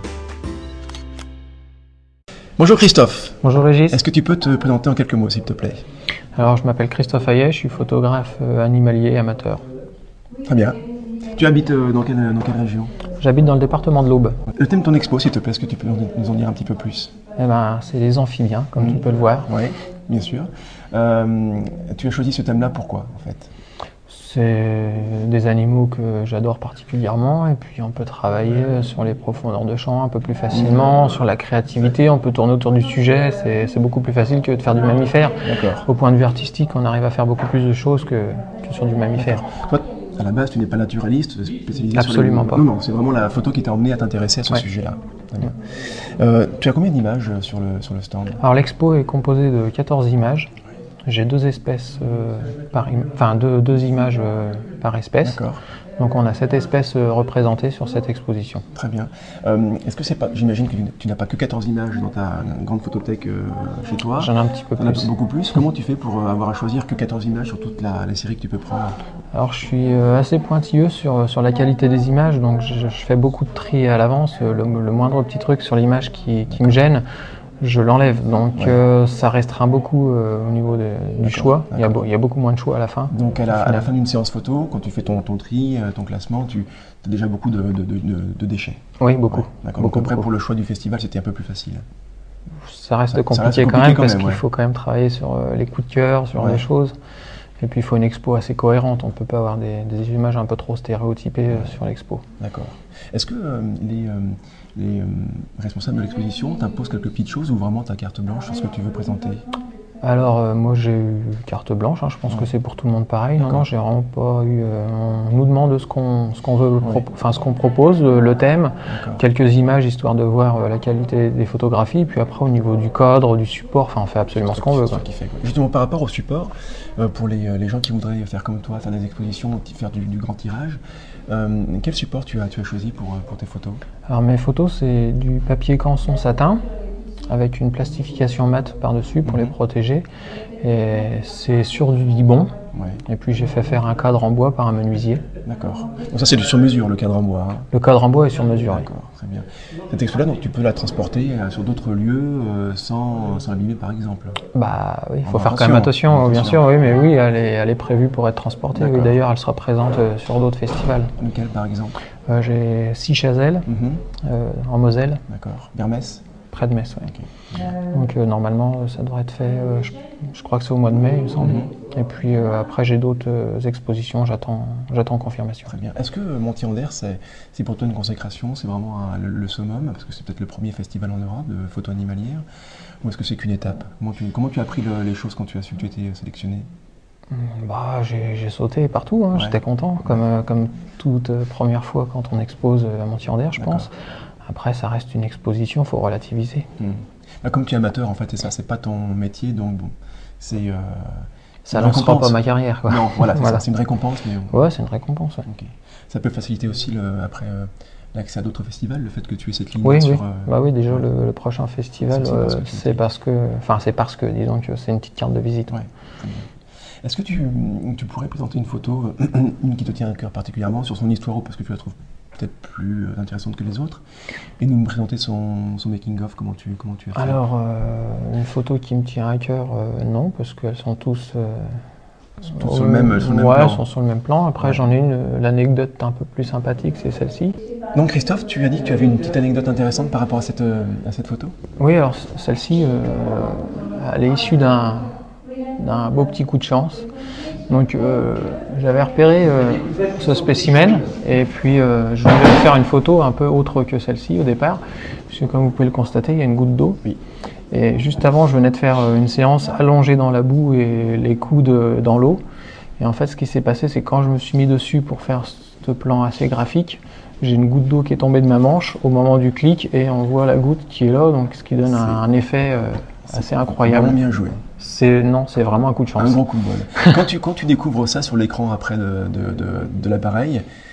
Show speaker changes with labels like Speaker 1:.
Speaker 1: Bonjour Christophe,
Speaker 2: Bonjour Régis.
Speaker 1: est-ce que tu peux te présenter en quelques mots s'il te plaît
Speaker 2: Alors je m'appelle Christophe Hayet, je suis photographe euh, animalier amateur.
Speaker 1: Très bien. Tu habites euh, dans quelle, dans quelle région
Speaker 2: J'habite dans le département de l'Aube.
Speaker 1: Le thème de ton expo s'il te plaît, est-ce que tu peux nous en dire un petit peu plus
Speaker 2: Eh ben, c'est des amphibiens, comme
Speaker 1: Mm.
Speaker 2: tu peux le voir.
Speaker 1: Oui, bien sûr. Euh, tu as choisi ce thème-là pourquoi en fait
Speaker 2: C'est des animaux que j'adore particulièrement et puis on peut travailler euh, sur les profondeurs de champ un peu plus facilement, sur la créativité, on peut tourner autour du sujet, c'est c'est beaucoup plus facile que de faire du mammifère.
Speaker 1: D'accord.
Speaker 2: Au point de vue artistique, on arrive à faire beaucoup plus de choses que, que sur du mammifère.
Speaker 1: Toi, à la base, tu n'es pas naturaliste, spécialisé
Speaker 2: Absolument
Speaker 1: sur
Speaker 2: pas.
Speaker 1: les... Non, non, c'est vraiment la photo qui t'a emmené à t'intéresser à ce
Speaker 2: Ouais.
Speaker 1: sujet-là. Très bien. Euh, tu as combien d'images euh, sur le, sur le stand
Speaker 2: Alors l'expo est composée de 14 images. J'ai deux espèces euh, par im- enfin deux, deux images euh, par espèce.
Speaker 1: D'accord,
Speaker 2: Donc on a cette espèce euh, représentée sur cette exposition.
Speaker 1: très bien. Euh, Est-ce que c'est pas... J'imagine que tu n'as pas que 14 images dans ta grande photothèque euh, chez toi.
Speaker 2: J'en ai un petit peu
Speaker 1: T'en as
Speaker 2: plus.
Speaker 1: beaucoup plus. Comment tu fais pour euh, avoir à choisir que 14 images sur toute la, la série que tu peux prendre
Speaker 2: Alors je suis euh, assez pointilleux sur, euh, sur la qualité des images, donc je, je fais beaucoup de tri à l'avance. Euh, Le, le moindre petit truc sur l'image qui, qui me gêne, je l'enlève. Donc
Speaker 1: Ouais.
Speaker 2: euh, ça restreint beaucoup euh, au niveau de-
Speaker 1: D'accord,
Speaker 2: du choix. Il y, a,
Speaker 1: d'accord.
Speaker 2: beau- il y a beaucoup moins de choix à la fin.
Speaker 1: Donc à la, à la
Speaker 2: Finalement.
Speaker 1: fin d'une séance photo, quand tu fais ton, ton tri, euh, ton classement, tu as déjà beaucoup de, de- de- de- de déchets.
Speaker 2: Oui, beaucoup.
Speaker 1: Ouais, D'accord. Donc
Speaker 2: Beaucoup,
Speaker 1: après,
Speaker 2: beaucoup.
Speaker 1: pour le choix du festival, c'était un peu plus facile.
Speaker 2: Ça reste,
Speaker 1: Ça- ça
Speaker 2: compliqué,
Speaker 1: reste
Speaker 2: quand
Speaker 1: compliqué
Speaker 2: même
Speaker 1: quand
Speaker 2: parce
Speaker 1: même,
Speaker 2: qu'il
Speaker 1: ouais.
Speaker 2: faut quand même travailler sur euh, les coups de cœur, sur
Speaker 1: Ouais.
Speaker 2: les choses. Et puis il faut une expo assez cohérente. On ne peut pas avoir des, des images un peu trop stéréotypées euh, sur l'expo.
Speaker 1: D'accord. Est-ce que euh, les, euh, les, euh, responsables de l'exposition t'imposent quelques petites choses ou vraiment ta carte blanche sur ce que tu veux présenter
Speaker 2: Alors euh, moi j'ai eu carte blanche. hein. Je pense
Speaker 1: Ouais.
Speaker 2: que c'est pour tout le monde pareil. Non,
Speaker 1: D'accord.
Speaker 2: non, j'ai vraiment pas eu. euh, on nous demande ce qu'on ce qu'on veut,
Speaker 1: Ouais.
Speaker 2: propo- enfin ce qu'on propose, euh, le, le thème,
Speaker 1: D'accord.
Speaker 2: quelques images histoire de voir euh, la qualité des photographies. Puis après au niveau du cadre, du support, enfin on fait absolument ce qu'on veut.
Speaker 1: C'est
Speaker 2: quoi.
Speaker 1: toi qui fais, quoi. Justement, par rapport au support, euh, pour les, euh, les gens qui voudraient faire comme toi, faire des expositions, ti- faire du, du grand tirage, euh, quel support tu as, tu as choisi pour, euh, pour tes photos
Speaker 2: Alors mes photos, c'est du papier canson satin avec une plastification mat par-dessus pour les
Speaker 1: Mhm.
Speaker 2: protéger. Et c'est sur du gibon.
Speaker 1: Ouais,
Speaker 2: Et puis j'ai fait faire un cadre en bois par un menuisier.
Speaker 1: d'accord. Donc ça, c'est du sur-mesure, le cadre en bois. hein.
Speaker 2: Le cadre en bois est sur mesure. oui.
Speaker 1: D'accord, très bien. Cette expo-là, donc, tu peux la transporter euh, sur d'autres lieux euh, sans, sans l'abîmer, par exemple.
Speaker 2: Bah oui, il faut
Speaker 1: Ah,
Speaker 2: faire quand même
Speaker 1: attention,
Speaker 2: attention, bien
Speaker 1: attention.
Speaker 2: sûr, oui, mais oui, elle est, elle est prévue pour être transportée. Oui,
Speaker 1: D'accord.
Speaker 2: D'ailleurs, elle sera présente euh, sur d'autres festivals.
Speaker 1: Lequel, par exemple
Speaker 2: Euh, j'ai six chazelles
Speaker 1: Mhm,
Speaker 2: euh, en Moselle,
Speaker 1: D'accord. Bermès
Speaker 2: près de Metz. ouais.
Speaker 1: Ok.
Speaker 2: Donc euh, normalement, euh, ça devrait être fait, euh, je, je crois que c'est au mois de mai, il me semble.
Speaker 1: Mhm.
Speaker 2: Et puis euh, après, j'ai d'autres euh, expositions, j'attends j'attends confirmation.
Speaker 1: Très bien. Est-ce que Montier-en-Der, c'est c'est pour toi une consécration C'est vraiment un- le, le summum Parce que c'est peut-être le premier festival en Europe de photo animalière Ou est-ce que c'est qu'une étape comment tu, comment tu as appris le- les choses quand tu as su que tu étais euh, sélectionné
Speaker 2: Bah, j'ai j'ai sauté partout, hein,
Speaker 1: Ouais.
Speaker 2: j'étais content, comme, euh, comme toute euh, première fois quand on expose euh, à Montier-en-Der, je
Speaker 1: D'accord.
Speaker 2: pense. Après, ça reste une exposition, faut relativiser.
Speaker 1: Bah, Comme tu es amateur, en fait, c'est ça. C'est pas ton métier, donc bon, c'est... euh,
Speaker 2: Ça
Speaker 1: Une
Speaker 2: lancera
Speaker 1: récompense.
Speaker 2: pas ma carrière, quoi.
Speaker 1: Non, voilà, c'est
Speaker 2: Voilà.
Speaker 1: ça, c'est une récompense, mais... bon.
Speaker 2: Ouais, c'est une récompense. ouais.
Speaker 1: Ok. Ça peut faciliter aussi, le- après, euh, l'accès à d'autres festivals, le fait que tu aies cette ligne
Speaker 2: Oui, oui.
Speaker 1: sur... euh,
Speaker 2: Bah oui, déjà
Speaker 1: ouais.
Speaker 2: le, le prochain festival,
Speaker 1: C'est aussi parce
Speaker 2: euh,
Speaker 1: que tu
Speaker 2: c'est
Speaker 1: dis.
Speaker 2: parce que, enfin c'est parce que, disons que c'est une petite carte de visite.
Speaker 1: Ouais. Est-ce que tu, tu pourrais présenter une photo, euh, une qui te tient à cœur particulièrement, sur son histoire ou parce que tu la trouves peut-être plus euh, intéressante que les autres, et nous présenter son, son making-of, comment tu, comment tu as fait
Speaker 2: Alors, euh, une photo qui me tient à cœur, euh, non, parce qu'elles sont tous, euh,
Speaker 1: Tous
Speaker 2: au
Speaker 1: sur le même, sur le même
Speaker 2: ouais,
Speaker 1: plan.
Speaker 2: elles sont sur le même plan. Après,
Speaker 1: Ouais.
Speaker 2: j'en ai une, euh, l'anecdote un peu plus sympathique, c'est celle-ci.
Speaker 1: Donc Christophe, tu as dit que tu avais une petite anecdote intéressante par rapport à cette, euh, à cette photo
Speaker 2: Oui, alors c- celle-ci, euh, elle est issue d'un d'un beau petit coup de chance. Donc euh, j'avais repéré euh, ce spécimen et puis euh, je voulais faire une photo un peu autre que celle-ci au départ, puisque comme vous pouvez le constater, il y a une goutte d'eau.
Speaker 1: Oui.
Speaker 2: Et juste avant, je venais de faire euh, une séance allongée dans la boue et les coudes euh, dans l'eau. Et en fait, ce qui s'est passé, c'est quand je me suis mis dessus pour faire ce plan assez graphique, j'ai une goutte d'eau qui est tombée de ma manche au moment du clic et on voit la goutte qui est là, donc ce qui donne un, un effet euh, assez
Speaker 1: Vraiment
Speaker 2: incroyable.
Speaker 1: bien joué,
Speaker 2: C'est non, c'est vraiment un coup de
Speaker 1: un
Speaker 2: chance.
Speaker 1: gros coup de bol. quand, tu, quand tu découvres ça sur l'écran après de, de- de- de l'appareil,